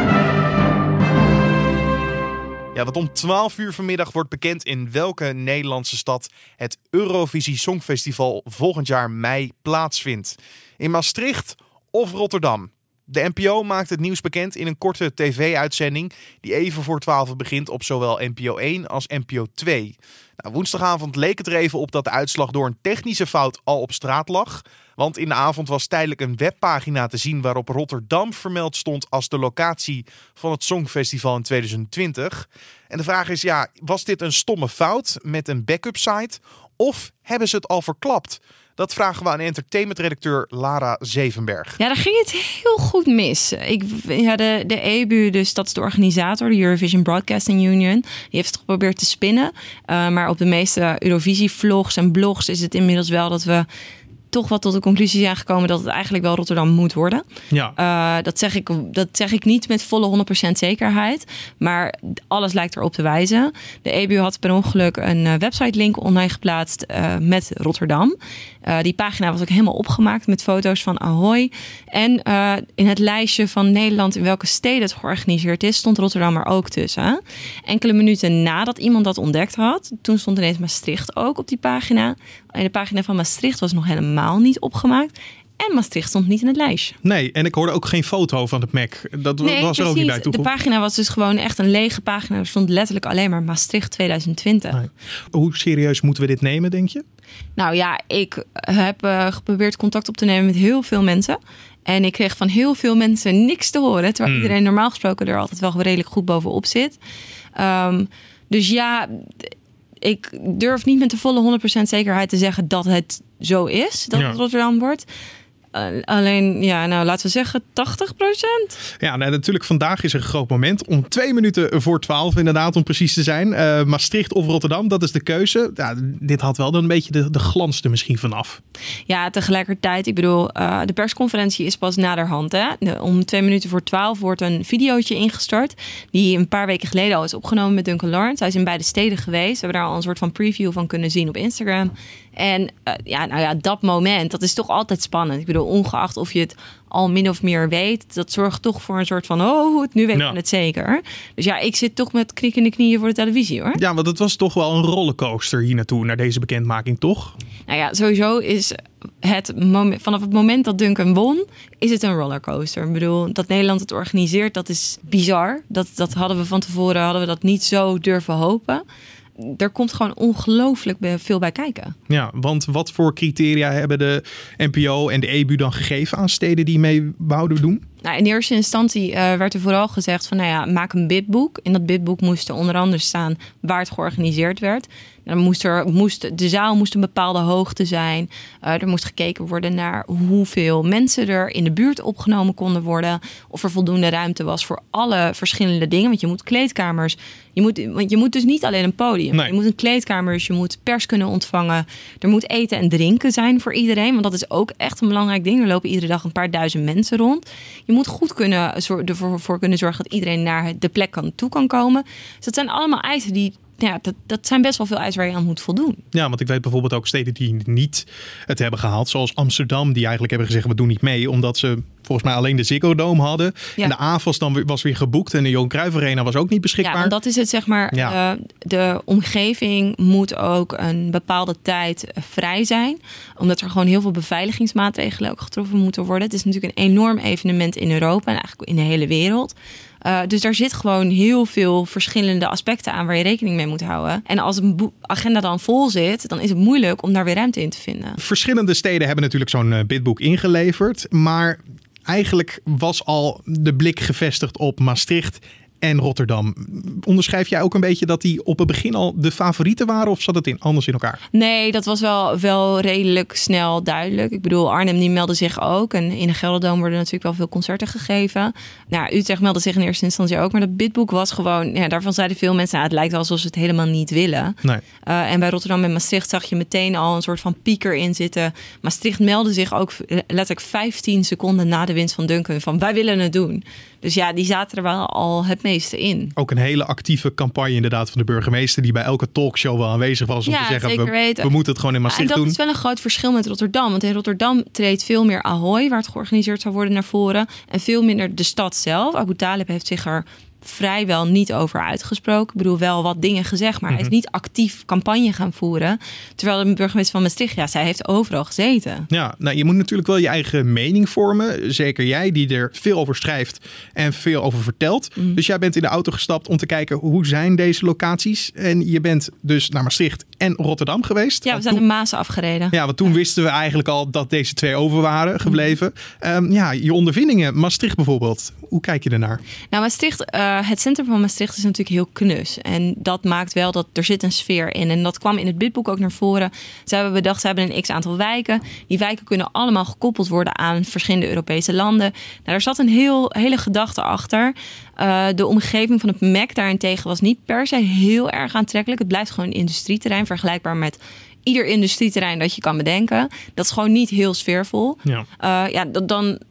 Ja, want om 12 uur vanmiddag wordt bekend in welke Nederlandse stad het Eurovisie Songfestival volgend jaar mei plaatsvindt. In Maastricht of Rotterdam. De NPO maakt het nieuws bekend in een korte tv-uitzending die even voor 12 begint op zowel NPO 1 als NPO 2. Nou, woensdagavond leek het er even op dat de uitslag door een technische fout al op straat lag. Want in de avond was tijdelijk een webpagina te zien waarop Rotterdam vermeld stond als de locatie van het Songfestival in 2020. En de vraag is, ja, was dit een stomme fout met een backup site? Of hebben ze het al verklapt? Dat vragen we aan entertainmentredacteur Lara Zevenberg. Ja, daar ging het heel goed mis. Ik, ja, de, de EBU, dus dat is de organisator, de Eurovision Broadcasting Union, die heeft het geprobeerd te spinnen. Uh, maar op de meeste Eurovisie-vlogs en blogs is het inmiddels wel dat we toch wel tot de conclusie zijn gekomen dat het eigenlijk wel Rotterdam moet worden. Ja. Uh, dat, zeg ik, dat zeg ik niet met volle 100% zekerheid. Maar alles lijkt erop te wijzen. De EBU had per ongeluk een uh, website link online geplaatst uh, met Rotterdam. die pagina was ook helemaal opgemaakt met foto's van Ahoy. En in het lijstje van Nederland in welke steden het georganiseerd is, stond Rotterdam er ook tussen. Enkele minuten nadat iemand dat ontdekt had, toen stond ineens Maastricht ook op die pagina. En de pagina van Maastricht was nog helemaal niet opgemaakt. En Maastricht stond niet in het lijstje. Nee, en ik hoorde ook geen foto van het Mac. Dat nee, was er ook niet bij De pagina was dus gewoon echt een lege pagina. Er stond letterlijk alleen maar Maastricht 2020. Nee. Hoe serieus moeten we dit nemen, denk je? Nou ja, ik heb uh, geprobeerd contact op te nemen met heel veel mensen. En ik kreeg van heel veel mensen niks te horen. Terwijl hmm. iedereen normaal gesproken er altijd wel redelijk goed bovenop zit. Um, dus ja, ik durf niet met de volle 100% zekerheid te zeggen dat het zo is, dat het Rotterdam wordt. Uh, alleen, ja, nou laten we zeggen 80% Ja, nou, natuurlijk vandaag is er een groot moment. Om twee minuten voor twaalf inderdaad, om precies te zijn. Uh, Maastricht of Rotterdam, dat is de keuze. Ja, dit had wel dan een beetje de, de glans er misschien vanaf. Ja, tegelijkertijd, ik bedoel, uh, de persconferentie is pas naderhand. Hè? om twee minuten voor twaalf wordt een videootje ingestart. Die een paar weken geleden al is opgenomen met Duncan Lawrence. Hij is in beide steden geweest. We hebben daar al een soort van preview van kunnen zien op Instagram. En uh, ja, nou ja, dat moment, dat is toch altijd spannend. Ik bedoel, ongeacht of je het al min of meer weet, dat zorgt toch voor een soort van, oh, nu weet je het zeker. Dus ja, ik zit toch met knikkende knieën voor de televisie hoor. Ja, want het was toch wel een rollercoaster hier naartoe, naar deze bekendmaking, toch? Nou ja, sowieso is het moment, vanaf het moment dat Duncan won, is het een rollercoaster. Ik bedoel, dat Nederland het organiseert, dat is bizar. Dat, dat hadden we van tevoren, hadden we dat niet zo durven hopen er komt gewoon ongelooflijk veel bij kijken. Ja, want wat voor criteria hebben de NPO en de EBU dan gegeven aan steden die mee wouden doen? Nou, in eerste instantie uh, werd er vooral gezegd van, nou ja, maak een bidboek. In dat bidboek moest er onder andere staan waar het georganiseerd werd. Dan moest er, moest, de zaal moest een bepaalde hoogte zijn. Uh, er moest gekeken worden naar hoeveel mensen er in de buurt opgenomen konden worden. Of er voldoende ruimte was voor alle verschillende dingen. Want je moet kleedkamers. Je moet, want je moet dus niet alleen een podium. Nee. Je moet een kleedkamer, je moet pers kunnen ontvangen. Er moet eten en drinken zijn voor iedereen. Want dat is ook echt een belangrijk ding. Er lopen iedere dag een paar duizend mensen rond. Je moet goed kunnen, ervoor kunnen zorgen dat iedereen naar de plek kan, toe kan komen. Dus dat zijn allemaal eisen die ja, dat, dat zijn best wel veel eisen waar je aan moet voldoen. Ja, want ik weet bijvoorbeeld ook steden die niet het hebben gehaald. Zoals Amsterdam, die eigenlijk hebben gezegd we doen niet mee. Omdat ze volgens mij alleen de Ziggo Dome hadden. En de AFAS dan was weer geboekt. En de Johan Cruijff Arena was ook niet beschikbaar. Ja, dat is het zeg maar. Ja. Uh, de omgeving moet ook een bepaalde tijd uh, vrij zijn. Omdat er gewoon heel veel beveiligingsmaatregelen ook getroffen moeten worden. Het is natuurlijk een enorm evenement in Europa en eigenlijk in de hele wereld. Uh, dus daar zit gewoon heel veel verschillende aspecten aan waar je rekening mee moet houden. En als een agenda dan vol zit, dan is het moeilijk om daar weer ruimte in te vinden. Verschillende steden hebben natuurlijk zo'n uh, bidboek ingeleverd. Maar eigenlijk was al de blik gevestigd op Maastricht en Rotterdam. Onderschrijf jij ook een beetje dat die op het begin al de favorieten waren of zat het in, anders in elkaar? Nee, dat was wel, wel redelijk snel duidelijk. Ik bedoel, Arnhem die meldde zich ook. En in de Gelderdoom worden natuurlijk wel veel concerten gegeven. Nou, Utrecht meldde zich in eerste instantie ook. Maar dat bidboek was gewoon, ja, daarvan zeiden veel mensen, nou, het lijkt alsof ze het helemaal niet willen. Nee. Uh, en bij Rotterdam en Maastricht zag je meteen al een soort van pieker in zitten. Maastricht meldde zich ook letterlijk 15 seconden na de winst van Duncan van wij willen het doen. Dus ja, die zaten er wel al het meeste in. Ook een hele actieve campagne inderdaad van de burgemeester... die bij elke talkshow wel aanwezig was om te zeggen... We, we, moeten het gewoon in Maastricht doen. En dat is wel een groot verschil met Rotterdam. Want in Rotterdam treedt veel meer Ahoy... waar het georganiseerd zou worden naar voren. En veel minder de stad zelf. Abu Talib heeft zich er vrijwel niet over uitgesproken. Ik bedoel, wel wat dingen gezegd, maar hij is mhm. niet actief campagne gaan voeren. Terwijl de burgemeester van Maastricht, ja, zij heeft overal gezeten. Ja, nou, je moet natuurlijk wel je eigen mening vormen. Zeker jij, die er veel over schrijft en veel over vertelt. Mhm. Dus jij bent in de auto gestapt om te kijken hoe zijn deze locaties. En je bent dus naar Maastricht en Rotterdam geweest. Ja, we zijn de Maas afgereden. Ja, want toen wisten we eigenlijk al dat deze twee over waren gebleven. Ehm, ja, je ondervindingen, Maastricht bijvoorbeeld. Hoe kijk je ernaar? Nou, Maastricht... Uh, het centrum van Maastricht is natuurlijk heel knus. En dat maakt wel dat er zit een sfeer in. En dat kwam in het bidboek ook naar voren. Ze hebben bedacht, ze hebben een x-aantal wijken. Die wijken kunnen allemaal gekoppeld worden aan verschillende Europese landen. Nou, daar zat een heel, hele gedachte achter. Uh, de omgeving van het MEC daarentegen was niet per se heel erg aantrekkelijk. Het blijft gewoon een industrieterrein, vergelijkbaar met ieder industrieterrein dat je kan bedenken. Dat is gewoon niet heel sfeervol. Ja, uh, ja dan